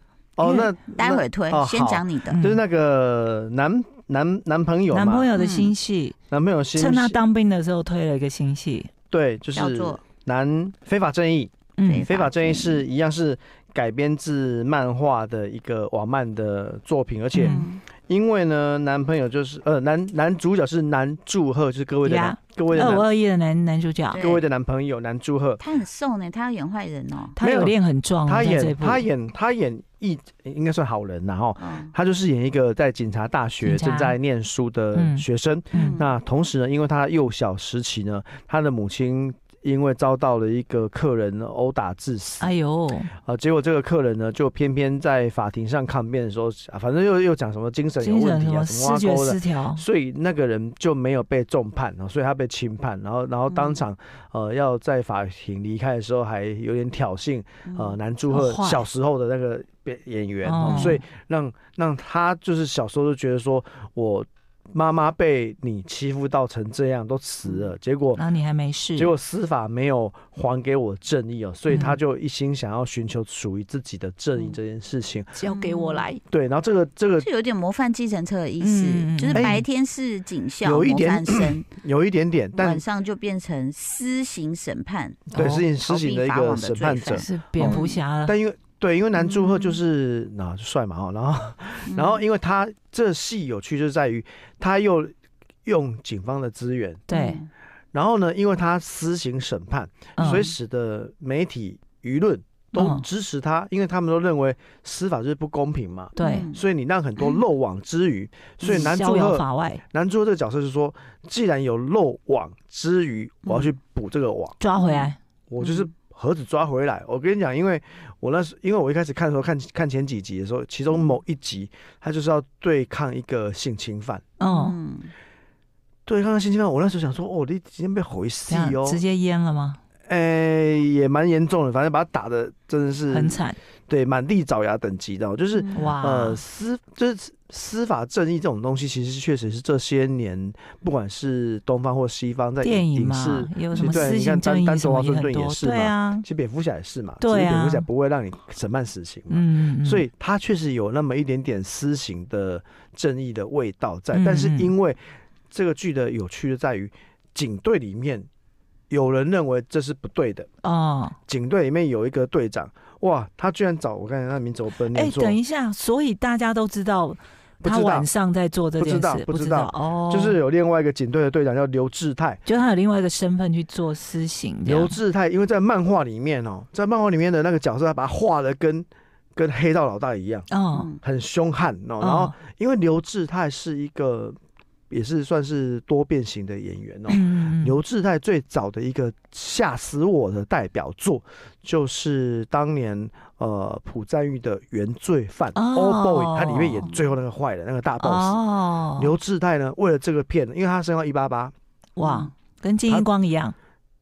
哦，因为嗯那待会儿推，哦先好讲你的。那就是那个男男男朋友嘛，男朋友的嗯新戏，男朋友新趁他当兵的时候推了一个新戏，对，就叫是做男非法正义，非嗯，非法法正正义义是一样是改编自漫画的一个网漫的作品，而且嗯因为呢，男朋友就是呃男男主角是男祝贺，就是各位的男呀呃各位的二五男二一的男男主角，对各位的男朋友男祝贺，他很瘦呢，他要演坏人哦。他没有有练很壮哦，他在这演部他演他演一应该算好人然后嗯他就是演一个在警察大学警察正在念书的嗯学生。嗯那同时呢，因为他幼小时期呢，他的母亲因为遭到了一个客人殴打致死，哎呦，啊，结果这个客人呢，就偏偏在法庭上抗辩的时候，啊反正又又讲什么精神有精问神什题啊，什么么视挖觉沟的失，调，所以那个人就没有被重判，啊所以他被轻判，然后然后当嗯场、呃要在法庭离开的时候，还有点挑衅呃嗯男祝好贺坏小时候的那个演演员，哦哦所以让让他就是小时候就觉得说我妈妈被你欺负到成这样都死嗯了，结果然后你还没事，结果司法没有还给我正义哦，所以嗯他就一心想要寻求属于自己的正义这件事情。交给我来，对，然后这个这个就有点模范继承车的意思，嗯嗯嗯就是哎白天是警校、有一模点范生，有一点点，但晚上就变成私刑审判。对哦是你施逃行避的一法个网的审罪判犯者，嗯是蝙蝠侠了，嗯但因为对，因为男祝贺嗯就是那、就帅嘛哦，然后嗯 然后因为他这戏有趣就在于他又用警方的资源，对，嗯然后呢，因为他私行审判，嗯所以使得媒体舆论都嗯支持他，因为他们都认为司法就是不公平嘛。对，嗯所以你让很多漏网之鱼，所以男逍主遥贺法外男主贺这个角色是说，既然有漏网之鱼，我嗯要去补这个网，抓回来，我就是盒子抓回来。我跟你讲，因为我那时，因为我一开始看的时候，看看前几集的时候，其嗯中某一集他就是要对抗一个性侵犯，嗯，嗯，对抗性侵犯。我那时候想说，哦，你今天被回戏这样哦，直接淹了吗？哎、也蛮严重的，反正把他打的真的是很惨，啊对满地找牙等级的，哦就是嗯哇，呃，司就是司法正义这种东西，其实确实是这些年，不管是东方或西方，在电影影嘛视，，有其什实么对私你看刑丹正义丹什佐华么盛也很顿也多，是对嘛嗯啊其，实蝙蝠侠也是嘛，只对啊是蝙蝠侠不会让你审判死刑嘛，嗯，嗯所以他确实有那么一点点私刑的正义的味道在，嗯但是嗯因为这个剧的有趣就在于警队里面有人认为这是不对的，哦，警队里面有一个队长，哇，他居然找我看那名字我不能哎念，错，等一下，所以大家都知道不他知道晚。上在做这件不知道事，不知知道道哦，就是有另外一个警队的队长叫刘志泰。就他有另外一个身份去做私刑这样，刘志泰，因为在漫画里面哦，在漫画里面的那个角色，他把他画的跟跟黑道老大一样，哦，嗯很凶悍哦。哦然后，因为刘志泰是一个也是算是多变型的演员哦。嗯，嗯嗯刘志泰最早的一个吓死我的代表作，就是当年呃朴赞玉的《原罪犯》哦 Old Boy，他里面演最后那个坏人，那个大 boss。哦，刘志泰呢，为了这个片，因为他身高一八八，哇，跟金他英光一样，